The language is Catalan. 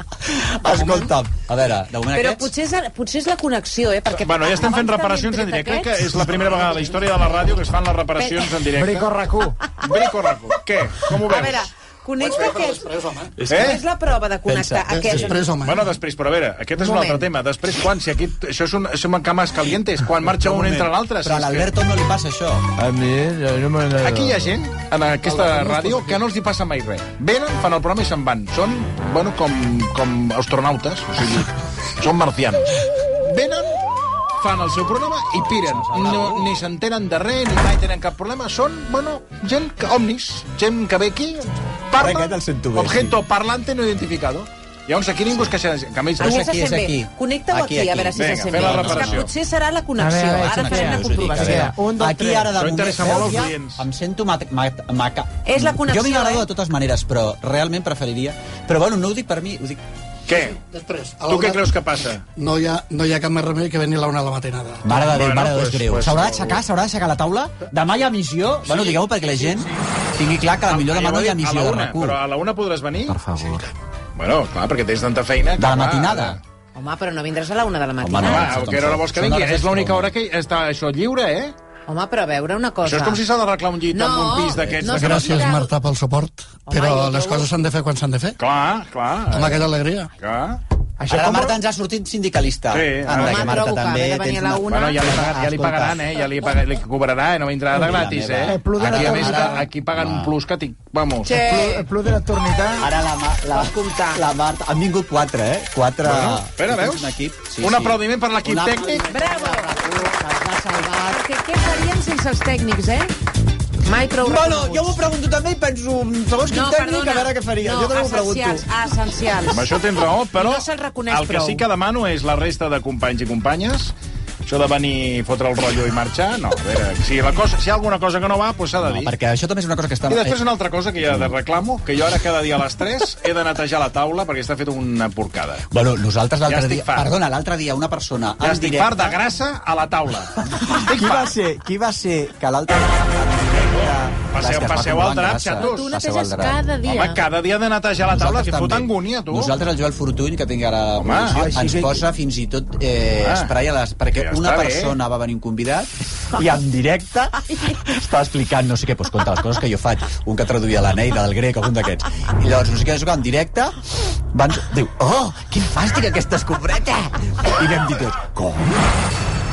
Escolta, a veure, de moment Però aquests... potser és, potser és la connexió, eh? Perquè Bueno, ja estem fent abans també reparacions hem en tret directe. Crec que aquests. és la primera vegada a la història de la ràdio que es fan les reparacions en directe. Brico Racú. Brico Raco. Què? Com ho A veus? veure, connecta aquest... Eh? És la prova de connectar Pensa, aquest... Després, home. Bueno, després, però a veure, aquest és un, Un altre moment. tema. Després, quan? Si aquí, això és un, som en cames calientes. Quan marxa un entre l'altre? Si Però a és que- l'Alberto no li passa això. A mi, no me Aquí hi ha gent, en aquesta ràdio, que no els hi passa mai res. Venen, fan el programa i se'n van. Són, bueno, com, com astronautes, o sigui, són marcians. Venen, fan el seu programa i piren. eh? No, ni s'entenen de res, ni mai tenen cap problema. Són, bueno, gent que, omnis, gent que ve aquí, parla, Aquest el sento bé, objeto parlante no identificado. Llavors aquí ningú es queixa de gent. En canvi, A mi És se aquí, sent és bé. aquí. Connecta-ho Aquí, aquí, a aquí. veure si Vinga, se sent fem bé. la És que reparació. potser serà la connexió. A veure, Ara a farem veure, la us ho dic, comprovació. a veure. Un, dos, Aquí tres. ara de Això moment... interessa molt als Cèlia, oients. Em sento ma ma maca... És la connexió, Jo m'hi agrada eh? de totes maneres, però realment preferiria... Però bueno, no ho dic per mi, ho dic... què? Després, a la Tu què una- creus que passa? No hi ha, no hi ha cap més remei que venir a la una de la matinada. Mare de Déu, Bueno, mare de Déu, és pues- greu. pues- S'haurà d'aixecar, s'haurà d'aixecar la taula. Demà hi ha missió. Bueno, digueu perquè la gent tingui clar que la millor demà no hi ha a missió la de una, recurs. però a la una podràs venir? Per favor. Bueno, clar, perquè tens tanta feina... De la matinada. Home, però no vindràs a la una de la Home, matinada. no. Ah, que era la vols que Són vingui. hores És l'única extra, hora que està això lliure, eh? Home, però a veure una cosa. Això és com si s'ha d'arreglar un llit No, amb un pis d'aquests. no, de gran- Gràcies, Mira- Marta, pel suport, però jo- les jo- coses s'han de fer quan s'han de fer. Clar, clar. eh, Amb aquella alegria. clar. Això Ara la Marta ens ha sortit sindicalista. Sí, Anda, home, que trobo Marta que també haver de venir tens a la una... una- Bueno, ja li, pagaran, ja li Escolta. pagaran, eh? Ja li, paga, li cobrarà, eh? No vindrà de Mira, gratis, meva. eh? El plus de la Aquí, a més, tornada. aquí paguen un Va. plus que tinc... Vamos. Ah. Sí. El plus de l'eternitat. Ara la, Ma- la, Pots comptar. la Marta... Han vingut quatre, eh? Quatre... Bueno, espera, Tens veus? Un, equip. Un aplaudiment per l'equip Un tècnic. aplaudiment. Bravo! Ens ha salvat. Perquè què faríem sense els tècnics, eh? Mai prou Bueno, reconeguts. jo m'ho pregunto també i penso, mm, segons quin No, tècnic, perdona. a veure què faria. No, jo també m'ho essencials, pregunto. essencials. Amb això tens raó, però No se'l reconeix el que prou. sí que demano és la resta de companys i companyes això de venir, fotre el rotllo i marxar, no. A veure, si, la cosa, si hi ha alguna cosa que no va, doncs s'ha de No, dir. perquè això també és una cosa que està... eh, I després una altra cosa que ja de reclamo, que jo ara cada dia a les 3 he de netejar la taula perquè està fet una porcada. Bueno, nosaltres Ja l'altre estic dia... fart. Perdona, l'altre dia una persona... Ja en estic directe- part de grassa a la taula. Estic Qui va part. ser, qui va ser que l'altre... Passeu- passeu al drap, xatos. Tu neteges cada dia. Home, cada dia he de netejar la taula, que fot angúnia, tu. Nosaltres, el Joel Fortuny, que tinc ara... Home, producció, ai, sí, ens sí. posa fins i tot eh, Home. spray a les... Perquè Ja una està bé. persona va venir un convidat i en directe estava explicant, no sé què, doncs conta les coses que jo faig. Un que traduïa la Neida del grec, algun d'aquests. I llavors, no sé què, no sé què, en directe van... Diu, oh, quin fàstic aquesta escombreta! I vam dir tots, com?